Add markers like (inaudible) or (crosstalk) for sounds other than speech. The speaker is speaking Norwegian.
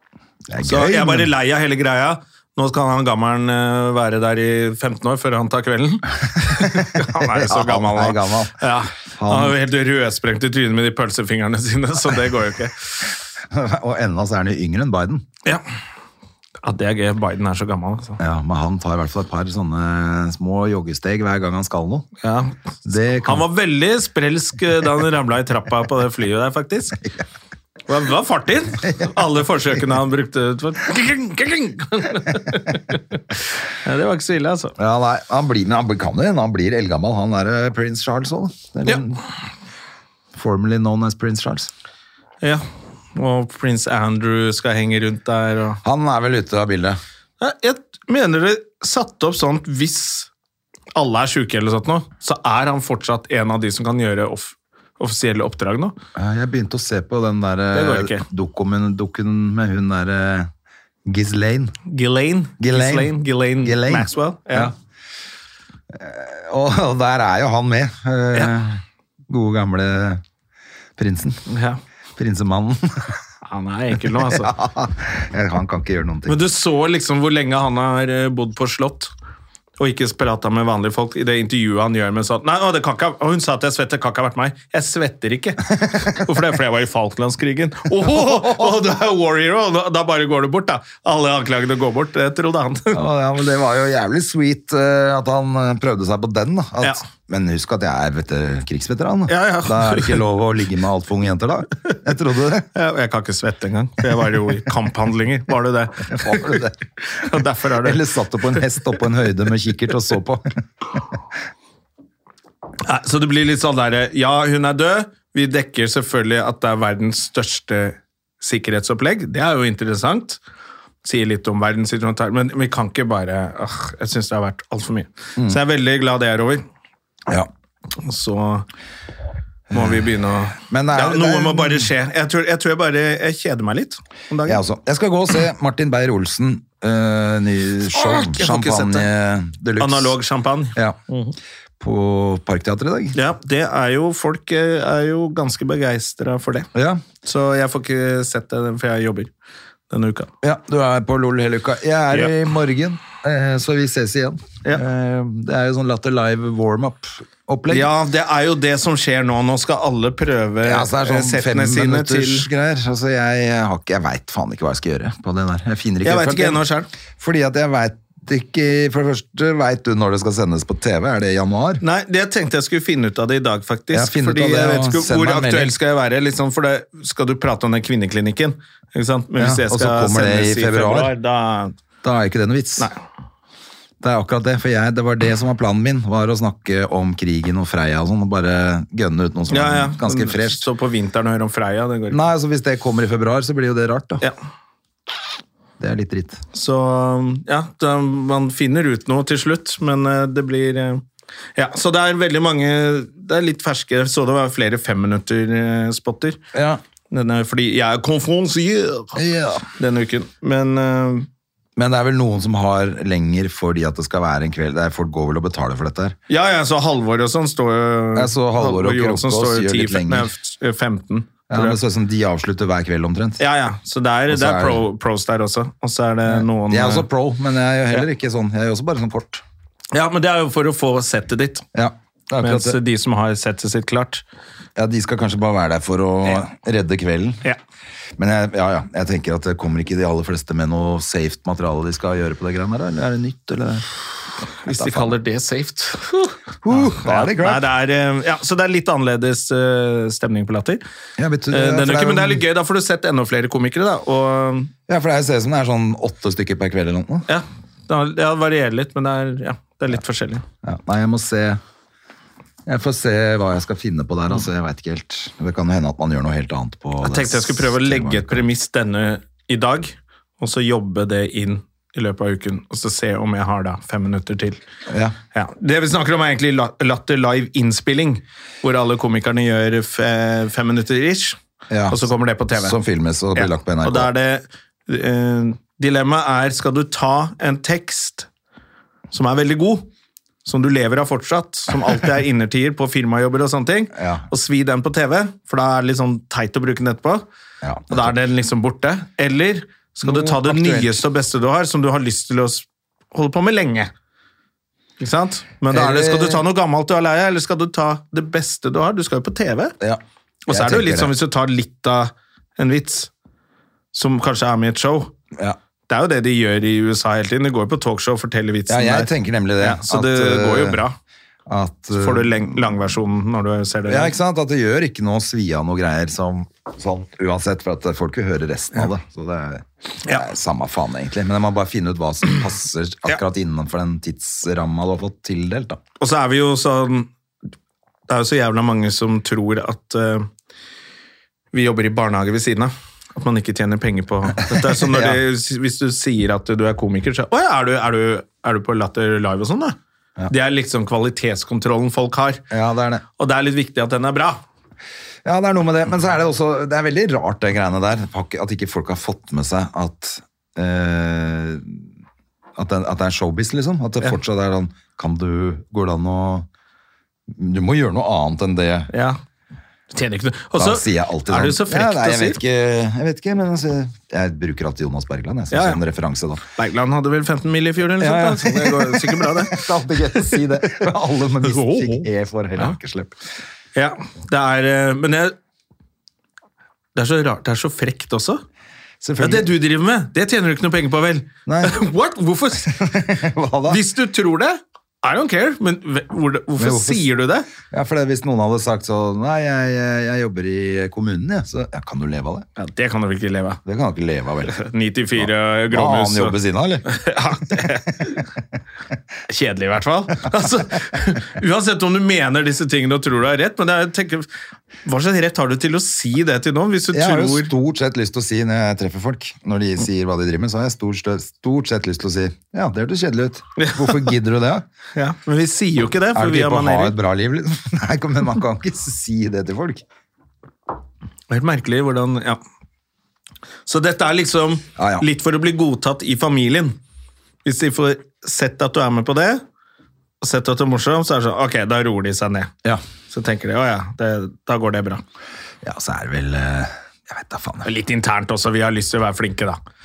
Det er Så gøy, jeg er bare men- lei av hele greia. Nå skal han gammelen eh, være der i 15 år før han tar (laughs) kvelden. han er jo så Ja, gammel nå. han er gammel. Ja. Han Han- er jo helt rødsprengt i trynet med de pølsefingrene sine, så det går jo ikke. (laughs) Og enda så er han jo yngre enn Biden. Ja. ja, det er gøy. Biden er så gammel, altså. Ja, men han tar i hvert fall et par sånne små joggesteg hver gang han skal noe. Ja. Det kan... Han var veldig sprelsk eh, da han ramla i trappa på det flyet der, faktisk. Hva var fart inn? Alle forsøkene han brukte ut for ja, Det var ikke så ille, altså. Ja, nei, han blir, men han kan jo hende han blir eldgammel, han er eh, prins Charles også. da. Det er Ja. en- Formerly known as prins Charles. Ja, og prins Andrew skal henge rundt der. Og... Han er vel ute av bildet. Nei, Jeg mener det satt opp sånn at hvis alle er syke eller sånt nå, så er han fortsatt en av de som kan gjøre off offisielle oppdrag nå. Eh, Jeg begynte å se på den der eh, Det går ikke. dokumen, dukken med hun der eh, Ghislaine. Ghislaine. Ghislaine. Ghislaine. Ghislaine Ghislaine. Maxwell. Ja. Og og der er jo han med. eh, Ja. Gode gamle prinsen. Ja. Prinsemannen. (laughs) Han er enkel nå, altså. han kan ikke gjøre noen ting. Men du så liksom hvor lenge han har eh, bodd på slott. Og ikke prata med vanlige folk i det intervjuet han gjør med sånn Nei, å, det kan ikke, ha- og Hun sa at jeg svetter, det kan ikke ha vært meg. Jeg svetter ikke. Hvorfor det? Fordi jeg var i Falklandskrigen. (laughs) Åh, åh, du er warrior, og da- da bare går du bort, da. Alle anklagene går bort, det trodde han. (laughs) Ja, ja, men det var jo jævlig sweet eh, at han eh, prøvde seg på den. Da. At, Ja. Men husk at jeg er veter- krigsveteran. da. Ja, ja. Da er det ikke lov å ligge med altfor unge jenter, da. Jeg trodde det. Ja, og Jeg kan ikke svette engang, for jeg var jo i kamphandlinger. Var du det? Var du det? Og derfor er det Eller satt du på en hest oppå en høyde med kikkert og så på. Nei, Så det blir litt sånn der, ja, hun er død. Vi dekker selvfølgelig at det er verdens største sikkerhetsopplegg. Det er jo interessant. Sier litt om verdenssituasjonen, her, men vi kan ikke bare åh, Jeg syns det har vært altfor mye. Mm. Så jeg er veldig glad det er over. Ja. Og så må vi begynne å Men det er- ja, Noe det er- må bare skje. Jeg tror jeg, tror jeg bare jeg kjeder meg litt om dagen. Jeg også. Jeg skal gå og se Martin Beyer-Olsen. eh, ny show. Åh, jeg får ikke sett Champagne de luxe. Analog Mhm. champagne. Ja. På Parkteatret i dag. Ja, det er jo Folk eh, er jo ganske begeistra for det. Ja. Så jeg får ikke sett det, for jeg jobber denne uka. ja, du er på LOL hele uka. Jeg er Ja. i morgen, eh, så vi ses igjen. Ja. Eh, det er jo sånn Latter Live warm-up opplegg. Ja, det er jo det som skjer nå. Nå skal alle prøve Ja, så det eh, er sånn settene sine til femminuttersgreier. Altså, jeg har ikke- jeg veit faen ikke hva jeg skal gjøre på det der. Jeg finner ikke Jeg helt vet ikke frem til. ennå selv. Fordi at jeg veit ikke For det første, veit du når det skal sendes på TV? Er det i januar? Nei, det tenkte jeg skulle finne ut av det i dag, faktisk. Ja, finn ut fordi av det, jeg og vet ikke send Hvor meg en melding. aktuell skal jeg være? Liksom, for det, skal du prate om den kvinneklinikken? Ikke sant? Men hvis Ja, jeg og så skal kommer det i sendes i februar, februar. da Da er ikke det noe vits. Nei. Det er akkurat det, for jeg, det var det som var planen min. Var å snakke om krigen og Freia og sånn, og bare gønne ut noe som ja, ja. Mm. er Mm, ganske fresht. Så på vinteren og høre om Freia. Det går. ikke. Nei, altså Hvis det kommer i februar, så blir jo det rart. da. Ja. Det er litt dritt. Så ja, da, man finner ut noe til slutt, men eh, det blir eh, Ja, så det er veldig mange Det er litt ferske. Jeg så det var flere eh, femminutter-spotter. Ja. Fordi jeg er konferansier denne uken. Men eh, Men det er vel noen som har lenger fordi at det skal være en kveld. Det er, folk går vel og betaler for dette her. Ja, jeg så Halvor og sånn står jo Jeg så Halvor og Johansen Krokås står jo gjør 10, litt lenger. nei, 15. Ja, men sånn som De avslutter hver kveld omtrent. Ja, ja. Så det er, Og så det er, er pro, pros der også. Og så er det noen Jeg er også pro, men jeg er jo heller ikke sånn. Jeg er jo også bare sånn kort. eh, Ja, men det er jo for å få settet ditt. Ja, det er Mens akkurat de det. som har settet sitt klart Ja, De skal kanskje bare være der for å redde kvelden. Ja. Men jeg, ja, ja, jeg tenker at det kommer ikke de aller fleste med noe safe materiale de skal gjøre på det greiene der, eller er det nytt, eller? Hvis de kaller det safe. Uh, (laughs) da er det Nei, crap. det er, eh, ja, så det er litt annerledes eh, stemning på Latter. Ja, vet du, Eh, for Denne det er uken, jo- men det er litt gøy, da får du sett enda flere komikere. da, og Ja, for det er jo ser ut som det er sånn åtte stykker per kveld eller noe. ja, Det er- ja, det varierer litt, men det er, ja, det er litt forskjellig. Ja, nei, jeg må se Jeg får se hva jeg skal finne på der, altså. Jeg veit ikke helt. Det kan jo hende at man gjør noe helt annet på Jeg tenkte jeg skulle prøve å legge et premiss denne i dag, og så jobbe det inn i løpet av uken, og så se om jeg har da fem minutter til. Ja. Ja. Det vi snakker om er egentlig la- Latter Live innspilling, hvor alle komikerne gjør fe- fem minutter ish, Ja. og så kommer det på TV. Som filmes og blir Ja, lagt på NRK. Og da er det eh, Dilemmaet er skal du ta en tekst som er veldig god, som du lever av fortsatt, som alltid (laughs) er innertier på firmajobber og sånne ting, Ja. og svi den på TV, for da er det litt sånn teit å bruke den etterpå. Ja. Og da er den liksom borte. Eller skal Noe du ta det aktuelt. nyeste og beste du har, som du har lyst til å s- holde på med lenge. Ikke sant? Men da er det, skal du ta noe gammelt du er lei av, eller skal du ta det beste du har? Du skal jo på TV. Ja. Og så Jeg er det jo litt tenker sånn hvis du tar litt av en vits, som kanskje er med i et show. ja. Det er jo det de gjør i USA hele tiden. De går jo på talkshow og forteller vitsen. ja, jeg der. tenker nemlig det. ja, så at, det eh, går jo bra. At, eh, Så får du leng- langversjonen når du ser det. ja, ikke sant? At det gjør ikke noe å svi av noe greier som sånn, uansett, for at folk vil høre resten av det. Så det er, det Ja. er samme faen, egentlig. Men jeg må bare finne ut hva (clears throat) som passer akkurat innenfor den tidsramma du har fått tildelt, da. Og så er vi jo sånn Det er jo så jævla mange som tror at eh, vi jobber i barnehage ved siden av. At man ikke tjener penger på dette. (laughs) er Som når Ja. de, hvis du sier at du er komiker, så Å ja, er du, er du, er du på Latter Live og sånn, da? Det er liksom kvalitetskontrollen folk har. Ja, det er det. Og det er litt viktig at den er bra. Ja, det er noe med det. Men så er det også Det er veldig rart, det greiene der. At ikke folk har fått med seg at eh, at, det, at det er showbiz, liksom. At det fortsatt er sånn Kan du Går det an å Du må gjøre noe annet enn det. Ja. Du Tjener ikke noe. Og Da så sier jeg alltid er sånn det jo så frekt ja, nei, jeg å si. vet ikke, jeg vet ikke, men altså, jeg bruker alltid Jonas Bergland jeg, som Ja, ja. en referanse, da. Bergland hadde vel 15 mill. i fjor, eller noe Ja, ja. sånt. da. Så det går sikkert bra, det. (laughs) Oh. Det er alltid gøy å si det. Men Alle (laughs) med mistikk er for heller ikke slipp. Ja, det er eh, Men jeg det er så rart. Det er så frekt også. Ja, det du driver med, det tjener du ikke noe penger på, vel? Nei. (laughs) What? Hvorfor? (laughs) Hva da? Hvis du tror det, I don't care, men ve- hvor, hvorfor, Men hvorfor- sier du det? Ja, for det, Hvis noen hadde sagt sånn Nei, jeg, jeg, jeg jobber i kommunen, jeg. Så ja, kan du leve av det? Ja, det kan du vel ikke leve av. Det kan han ikke leve av, vel? 94 ja. Hva (laughs) gråmus. annen jobb ved og- siden av, (laughs) Ja, eller? det Kjedelig, i hvert fall. (laughs) Altså, uansett om du mener disse tingene og tror du har rett, men jeg tenker, hva slags rett har du til å si det til noen? Hvis du Jeg har jo tror stort sett lyst til å si når jeg treffer folk, når de sier hva de driver med, så har jeg stort, stø- stort sett lyst til å si ja, det hørtes kjedelig ut. Hvorfor gidder (laughs) du det? da? ja, Men vi sier jo ikke det, Er for du vi har ikke på å ha manerer. et bra liv? liksom? (laughs) Nei, kom, men man kan ikke si det til folk. Det er Helt merkelig hvordan Ja. Så dette er liksom Ja, ja. litt for å bli godtatt i familien. Hvis de får sett at du er med på det, og sett at du er morsom, så er det sånn Ok, da roer de seg ned. Ja. Så tenker de å ja, det, da går det bra. Ja, så er det vel eh, Jeg vet da faen. jeg. Litt internt også, vi har lyst til å være flinke, da.